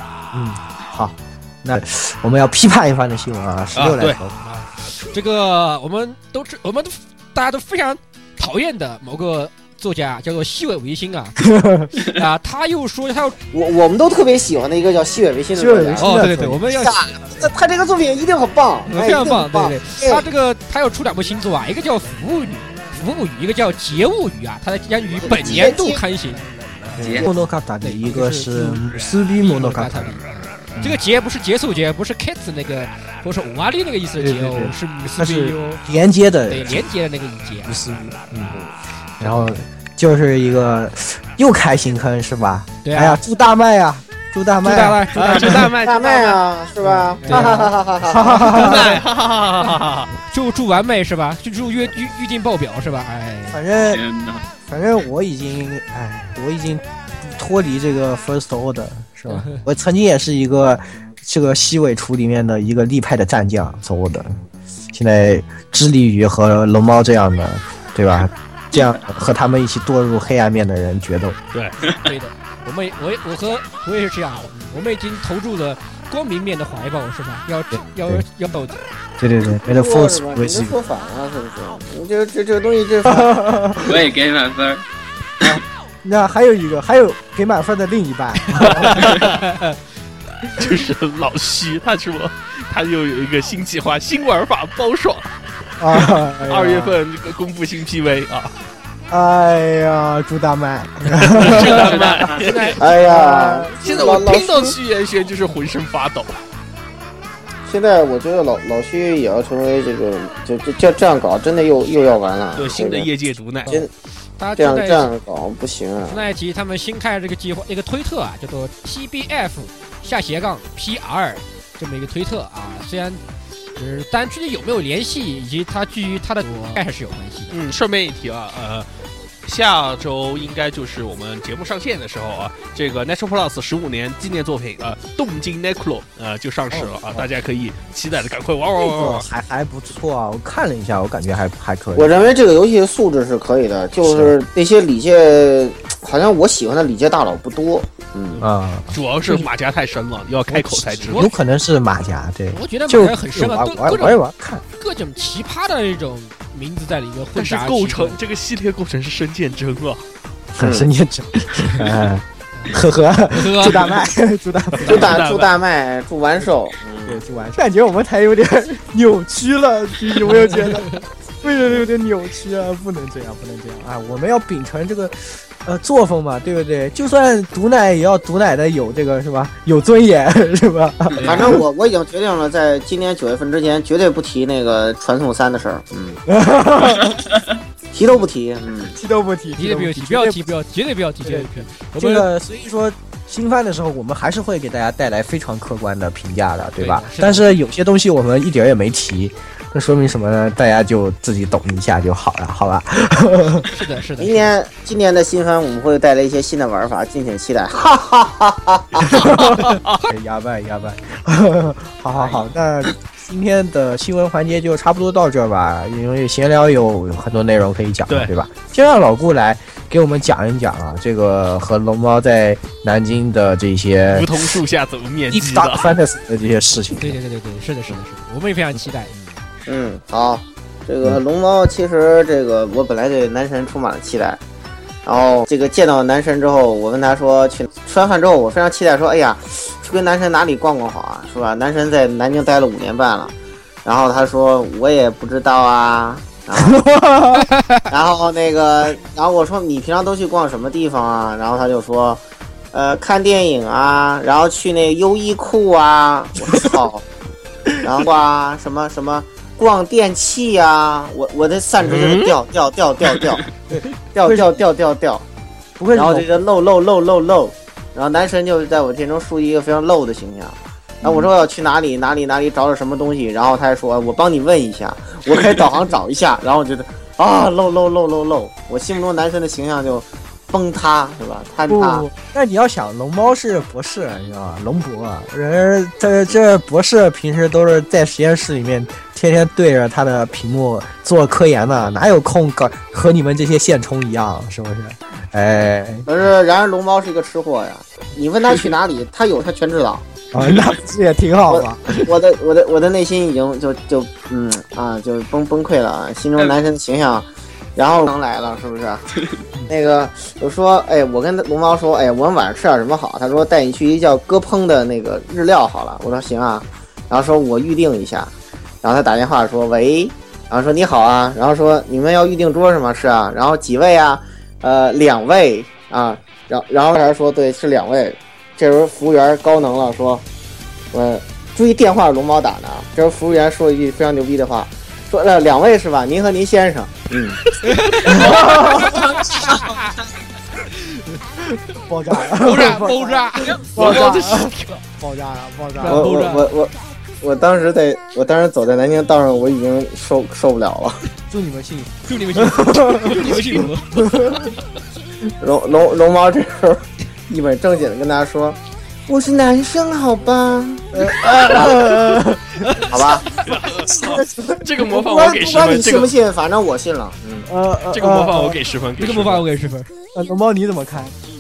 嗯，好，那我们要批判一番的新闻啊，十六啊来对条。这个我们都知，我们都大家都非常讨厌的某个作家叫做西尾维新啊啊，他又说他要我我们都特别喜欢的一个叫西尾维新的作西尾维家，新哦，对对对，我们要他他这个作品一定很棒，哎非常棒，一定很对棒对对，他这个他要出两部新作啊，一个叫《服务语》，服务语，一个叫《节物语》啊，他将于本年度刊行。结莫诺卡塔的呃一个是斯比莫诺卡塔，这个节不是结束节，不是 kids 那个，不是五阿力那个意思的节对哦对对，是姆斯它是比哦，连接的对，连接的那个一节啊。斯比，嗯，然后就是一个又开新坑是吧？对哎呀，啊，祝大卖呀，祝大啊朱卖大呀！麦，朱大麦就大麦大麦，啊，是吧？对哈啊哈哈哈哈哈！大麦，哈哈哈哈哈哈！就祝完美是吧？就祝约预预定爆表是吧？哎，反正天呐，反正我已经，哎，我已经脱离这个 first order 是 吧？我曾经也是一个这个西尾厨里面的一个立派的战将走的，现在致力于和龙猫这样的，对吧？这样和他们一起堕入黑暗面的人决斗。对的，我们也我也我和我也是这样的，我们已经投入了光明面的怀抱是吧？要要对要斗争，对对对，为了说什 force 么？你维持这。说反了是不是？你这这这个东西这反了 我也给 满分儿。那还有一个，还有给满分的另一 半， 就是老徐，他说他又有一个新计划，新玩法包爽，啊，哎呀二月，份这个公布新 PV 啊，哎呀，朱大麦，这 大麦。现在哎呀，现在我老听到徐元轩就是浑身发抖，现在我觉得老老虚也要成为这个，就就这这样搞，真的又又要完了。对新的这个业界毒奶，真大这家样正这在样搞不行啊！奈吉他们新开的这个计划，一个推特啊，叫做 TBF 下斜杠 PR 这么一个推特啊，虽然就是，但具体有没有联系，以及它基于它的概念是有关系的。嗯，顺便一提啊，呃，下周应该就是我们节目上线的时候啊，这个 Natural Plus 十五年纪念作品啊，呃《动静 Necro》呃就上市了啊，大家可以期待的赶快玩玩玩玩玩。还还不错啊，我看了一下，我感觉还还可以。我认为这个游戏的素质是可以的，就是那些礼界，好像我喜欢的礼界大佬 不多。嗯，啊、主要是马甲太深了，要开口才 知道。有可能是马甲，对，我觉得就每人很深啊，玩都玩各玩一种玩看，各种奇葩的那种名字在里面混但是 杂其构中。成这个系列构成是深见真啊， 很神经质。哎，呵呵，呵祝大卖，祝大嗯卖，祝大祝大卖，祝完售。对，祝完。感觉我们台有点扭曲了，你有没有觉得？为什么有点扭曲啊？不能这样，不能这样啊！我们要秉承这个呃作风嘛，对不对？就算毒奶也要毒奶的有这个是吧？有尊严是吧？反正我我已经决定了，在今年九月份之前，绝对不提那个传送三的事儿。嗯， 提都不提。嗯，提都不提，提都不要提，不要提，不要，绝对不要提，绝对不要提。我这们个所以说新番的时候，我们还是会给大家带来非常客观的评价的，对吧？对是的但是有些东西我们一点儿也没提，那说明什么呢？大家就自己懂一下就好了，好 吧？是的，是的，明年今年的新番我们会带来一些新的玩法，敬请期待。哈哈哈哈哈！压败压败， 好好好，那今天的新闻环节就差不多到这儿吧，因为闲聊有很多内容可以讲，对对吧？先让老顾来给我们讲一讲啊，这个和龙猫在南京的这些梧桐树下怎么面一基打的？ fantasy 的这些事情。对对对对对，是的，是的，是的，我们也非常期待。嗯，好。这个龙猫，其实这个我本来对男神充满了期待，然后这个见到男神之后，我问他说去吃完饭之后，我非常期待说，哎呀，去跟男神哪里逛逛好啊，是吧？男神在南京待了五年半了，然后他说我也不知道啊，然后然后那个，然后我说你平常都去逛什么地方啊？然后他就说，呃，看电影啊，然后去那优衣库啊，我操，然后啊什么什么。逛电器呀、我我的散值就是掉掉掉掉掉掉掉掉掉掉，不愧是然后龙这个漏漏漏漏漏，然后男神就是在我心中树立一个非常漏的形象。然后我说我要去哪里哪里哪里找点什么东西，然后他还说我帮你问一下，我可以导航找一下。 然后我觉得啊漏漏漏漏漏，我心目中男神的形象就崩塌是吧？坍不塌不，不，但你要想，龙猫是博士，你知道吧？龙博人这这博士平时都是在实验室里面天天对着他的屏幕做科研呢，哪有空搞和你们这些线虫一样？是不是？哎，可是然而龙猫是一个吃货呀，你问他去哪里，他有他全知道。啊，那不是也挺好 吗？ 我的我的我的内心已经就就嗯啊就崩崩溃了，啊，心中男神的形象，然后能来了是不是？那个我说哎，我跟龙猫说哎，我们晚上吃点什么好？他说带你去一叫割烹的那个日料好了。我说行啊，然后说我预定一下，然后他打电话说喂，然后说你好啊，然后说你们要预定桌是吗？是啊，然后几位啊？呃，两位啊，然后然后他说对是两位，这时候服务员高能了说，我注意电话是龙猫打的啊。这时候服务员说一句非常牛逼的话，说呃两位是吧？您和您先生，爆炸了，爆炸，爆炸，爆炸我这是 爆炸了，爆炸啊了！我我不是我我我当时在我当时走在南京道上，我已经受受不了了。 祝你们幸福。祝你们幸福，祝你们幸福。龙龙龙猫这时候一本正经的跟大家说：“我是男生，好吧？呃啊啊 好吧， 这个模仿不我管给不十管分，你这信不个信，反正我信了。嗯，呃，呃这个模仿我呃给十分，给这个10魔分法我给十分。呃龙猫你怎么看？